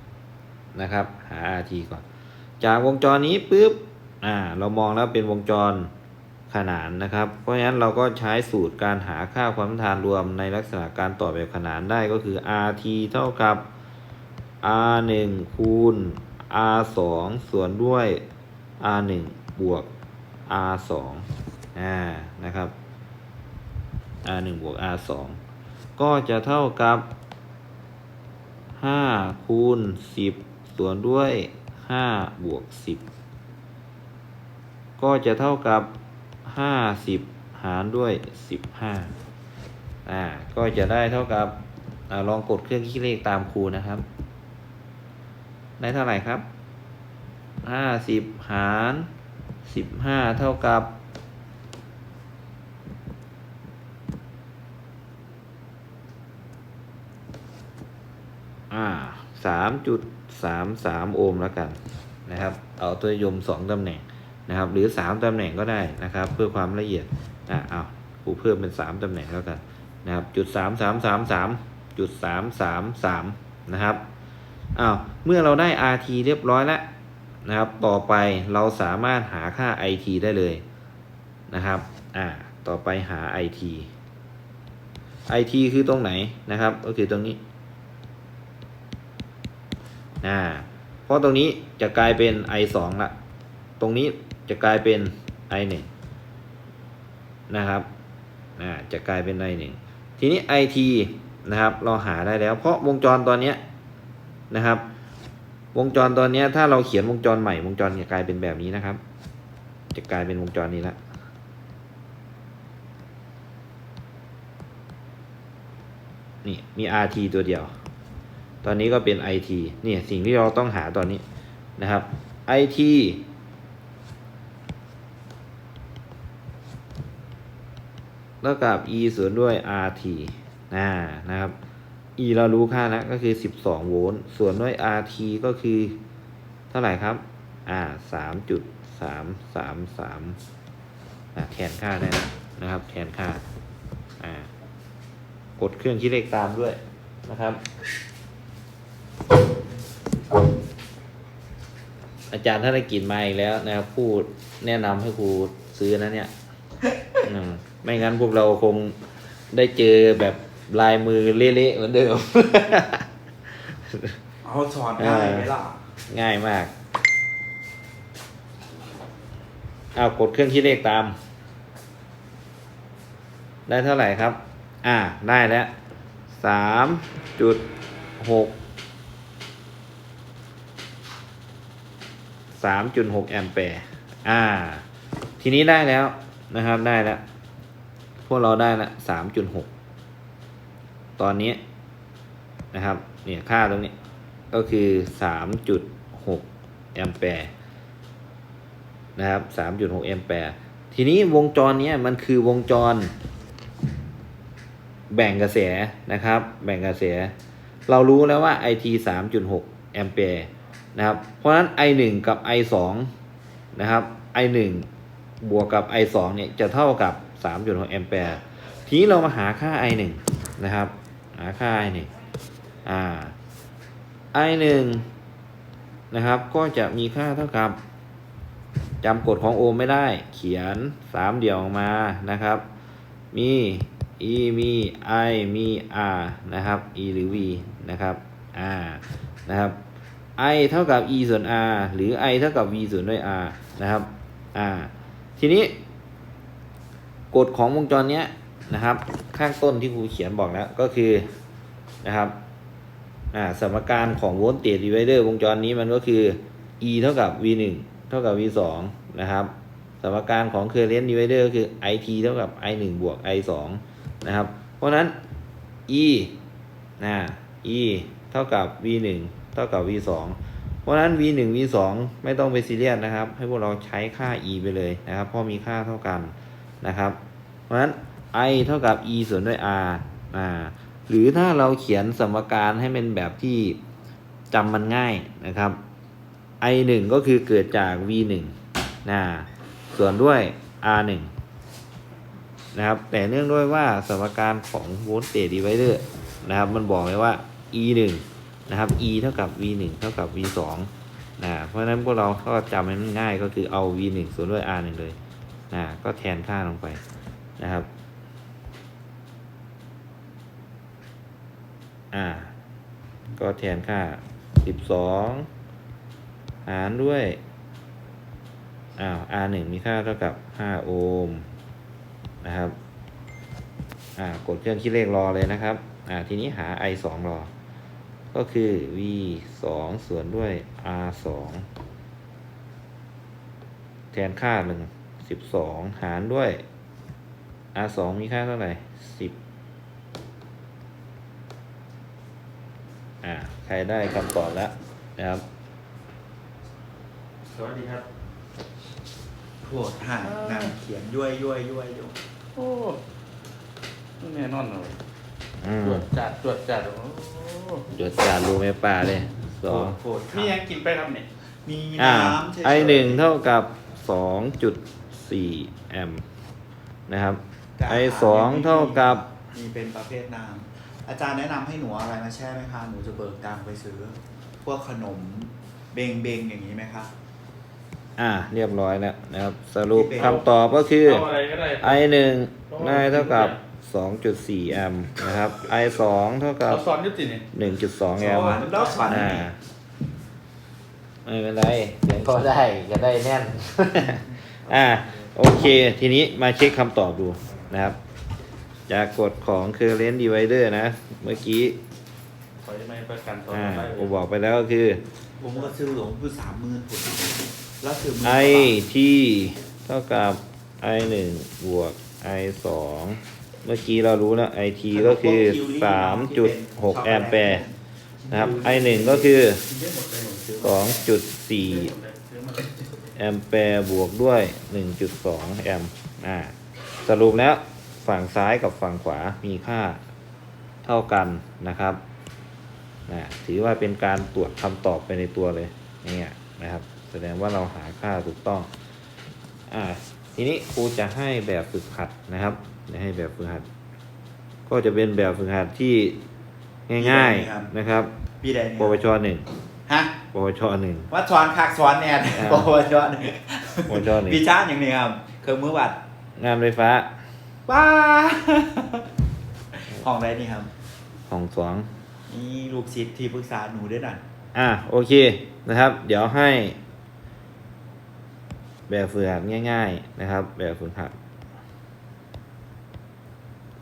นะครับ หา RT ก่อน จากวงจรนี้ปุ๊บอ่าเรามองแล้วเป็นวงจรขนานนะครับ เพราะฉะนั้นเราก็ใช้สูตรการหาค่าความต้านทานรวมในลักษณะการต่อแบบขนานได้ก็คือ RT เท่ากับ R 1คูณ R 2ส่วนด้วย R 1บวก R 2อ่านะครับ R 1บวก R 2ก็จะเท่ากับห้าคูณสิบส่วนด้วย ห้าบวกสิบก็จะเท่ากับห้าสิบหารด้วยสิบห้าอ่า ก็จะได้เท่ากับอลองกดเครื่องคิดเลขตามครูนะครับ ได้เท่าไหร่ครับห้าสิบหารสิบห้าเท่ากับอ่าสามจุด สามสามโอห์มแล้วกันนะครับ เอาตัวยมสองตำแหน่งนะครับ หรือสามตำแหน่งก็ได้นะครับ เพื่อความละเอียดอ่าเอากูเพิ่มเป็นสามตำแหน่งแล้วกันนะครับจุดสามสามสามสามจุดสามสามสามนะครับอ้าวเมื่อเราได้ rt เรียบร้อยแล้วนะครับ ต่อไปเราสามารถหาค่า it ได้เลยนะครับอ่าต่อไปหา it it คือตรงไหนนะครับก็คือตรงนี้ อ่าเพราะตรงนี้จะกลายเป็น i 2ละตรงนี้จะกลายเป็น i 1นะครับอ่าจะกลายเป็น i 1ทีนี้ it นะครับ เราหาได้แล้ว เพราะวงจรตอนเนี้ยนะครับ วงจรตอนเนี้ยถ้าเราเขียนวงจรใหม่วงจรจะกลายเป็นแบบนี้นะครับ จะกลายเป็นวงจรนี้ละนี่มี rt ตัวเดียว ตอนนี้ก็เป็น IT เนี่ยสิ่งที่เราต้องหาตอนนี้นะครับ IT เท่ากับ E ส่วนด้วย RT นะนะครับ E เรารู้ค่าแล้วก็คือ 12 โวลต์ส่วนด้วย RT ก็คือ เท่าไหร่ครับ อ่า3.333อ่าแทนค่าได้แล้วนะครับ แทนค่า อ่ากดเครื่องคิดเลขตามด้วยนะครับ อาจารย์ธนกิจมาอีกแล้วนะครับพูดแนะนำให้ครูซื้อนะเนี่ยอืมไม่งั้นพวกเราคงได้เจอแบบลายมือเละๆเหมือนเดิม เอาสอนง่ายไหมล่ะ ง่ายมาก เอากดเครื่องคิดเลขตาม ได้เท่าไหร่ครับ อ่า ได้แล้วสามจุดหก สามจุดหกแอมแปร์อ่า ทีนี้ได้แล้วนะครับได้แล้ว พวกเราได้ละสามจุดหกตอนนี้นะครับเนี่ยค่าตรงนี้ก็คือสามจุดหกแอมแปร์นะครับสามจุดหกแอมแปร์ทีนี้วงจรเนี้ยมันคือวงจร แบ่งกระแสนะครับ แบ่งกระแส เรารู้แล้วว่า IT สามจุดหกแอมแปร์ นะครับ เพราะฉะนั้น I หนึ่งกับ I สองนะครับ I หนึ่งบวกกับ I สองเนี่ยจะเท่ากับสามจุดหกแอมแปร์ ทีนี้เรามาหาค่า I หนึ่งนะครับ หาค่า I หนึ่งอ่า i หนึ่งนะครับ ก็จะมีค่าเท่ากับจำกฎของโอห์มไม่ได้ เขียนสามเดี่ยวออกมานะครับ มี e มี i มี r นะครับ e หรือ v นะครับ r นะครับ i เท่ากับ e ส่วน r หรือ i เท่ากับ v ส่วนด้วย r นะครับ อ่า ทีนี้ กฎของวงจรเนี้ยนะครับ ข้างต้นที่ครูเขียนบอกแล้วก็คือนะครับ อ่า สมการของโวลต์เตจดีไวเดอร์วงจรนี้มันก็คือ e เท่ากับ v 1เท่ากับ v 2นะครับ สมการของ current divider ก็คือ it เท่ากับ i 1บวก i 2นะครับ เพราะฉะนั้น e นะ e เท่ากับ v 1 เท่ากับ v 2เพราะฉะนั้น v 1 v 2ไม่ต้องไปซีเรียสนะครับ ให้พวกเราใช้ค่า e ไปเลยนะครับ เพราะมีค่าเท่ากันนะครับ เพราะฉะนั้น i เท่ากับ e ส่วนด้วย r อ่าหรือถ้าเราเขียนสมการให้เป็นแบบที่จำมันง่ายนะครับ i 1ก็คือเกิดจาก v 1นะส่วนด้วย r 1นะครับ แต่เนื่องด้วยว่าสมการของ voltage divider นะครับ มันบอกไว้ว่า e 1 นะครับ e เท่ากับ v 1เท่ากับ v 2นะเพราะฉะนั้นพวกเราก็จำให้มันง่ายก็คือเอา v 1ส่วนด้วย r 1เลยนะก็แทนค่าลงไปนะครับอ่าก็แทนค่าสิบสองหารด้วยอ้าว R หนึ่งมีค่าเท่ากับห้าโอห์มนะครับอ่ากดเครื่องคิดเลขรอเลยนะครับอ่าทีนี้หา I สองรอ ก็คือ v สองส่วนด้วย r สองแทนค่าหนึ่งสิบสองหารด้วย r สองมีค่าเท่าไหร่สิบอ่า ใครได้คำตอบแล้วนะครับ สวัสดีครับโหดหายนางเขียนย้วยย้วยย้วยอยู่โอ้แน่นอนเลย อืมตรวจจัดตรวจจัดโอ้จดจานรูไม่ป่าเลยสองโหดมียังกินไปครับเนี่ยมีอ่าน้ำเฉยๆไอหนึ่งเท่ากับสองจุดสี่แอมป์นะครับ แต่ไอสองเท่ากับ มีเป็นประเภทน้ำอาจารย์แนะนำให้หนูเอาอะไรมาแช่ไหมคะ หนูจะเบิกตังค์ไปซื้อ พวกขนมเบงเบงอย่างนี้ไหมคะ อ่า เรียบร้อยแล้วนะครับ สรุปที่เป็นคำตอบก็คือ เอาอะไรก็ได้ ไอหนึ่งได้เท่ากับ สองจุดสี่แอมป์นะครับไอสองเท่ากับเราสอนยุติเนี่ยหนึ่งจุดสองแอมป์แล้วสอนอ่าไม่เป็นไรเขียนก็ได้ก็ได้แน่น อ่า โอเค ทีนี้มาเช็คคำตอบดูนะครับ จากกฎของ current divider นะ เมื่อกี้ขอไม่ประกันตัวอ่าได้ผมบอกไปแล้วก็คือ ผมก็ซื้อหลวงคือสามหมื่นผลแล้วซื้อมื i อ t เท่ากับ i หนึ่งบวก i สอง เมื่อกี้เรารู้แล้ว i t ก็คือสามจุดหกแอมแปร์นะครับ i หนึ่งก็คือสองจุดสี่แอมแปร์บวกด้วยหนึ่งจุดสองแอมป์อ่าสรุปแล้วฝั่งซ้ายกับฝั่งขวามีค่าเท่ากันนะครับนะถือว่าเป็นการตรวจคำตอบไปในตัวเลยเนี่ยนะครับ แสดงว่าเราหาค่าถูกต้องอ่า ทีนี้ครูจะให้แบบฝึกหัดนะครับจะให้แบบฝึกหัด ก็จะเป็นแบบฝึกหัดที่ง่ายๆนะครับพี่ใดปวเนี่ยชหนึ่งฮะปวชหนึ่งว่าสอนคักสอนแน่อ่าปวชหนึ่งปวชหนึ่งพี่จ้างอย่างนี้ครับเครื่องมือวัดงานไฟฟ้าว้าห้องไรนี่ครับ ของสองนี่ลูกศิษย์ที่ปรึกษาหนูด้วยน่ะอะโอเคนะครับ เดี๋ยวให้ แบบฝึกหัดง่าย ๆ นะครับ แบบฝึกหัด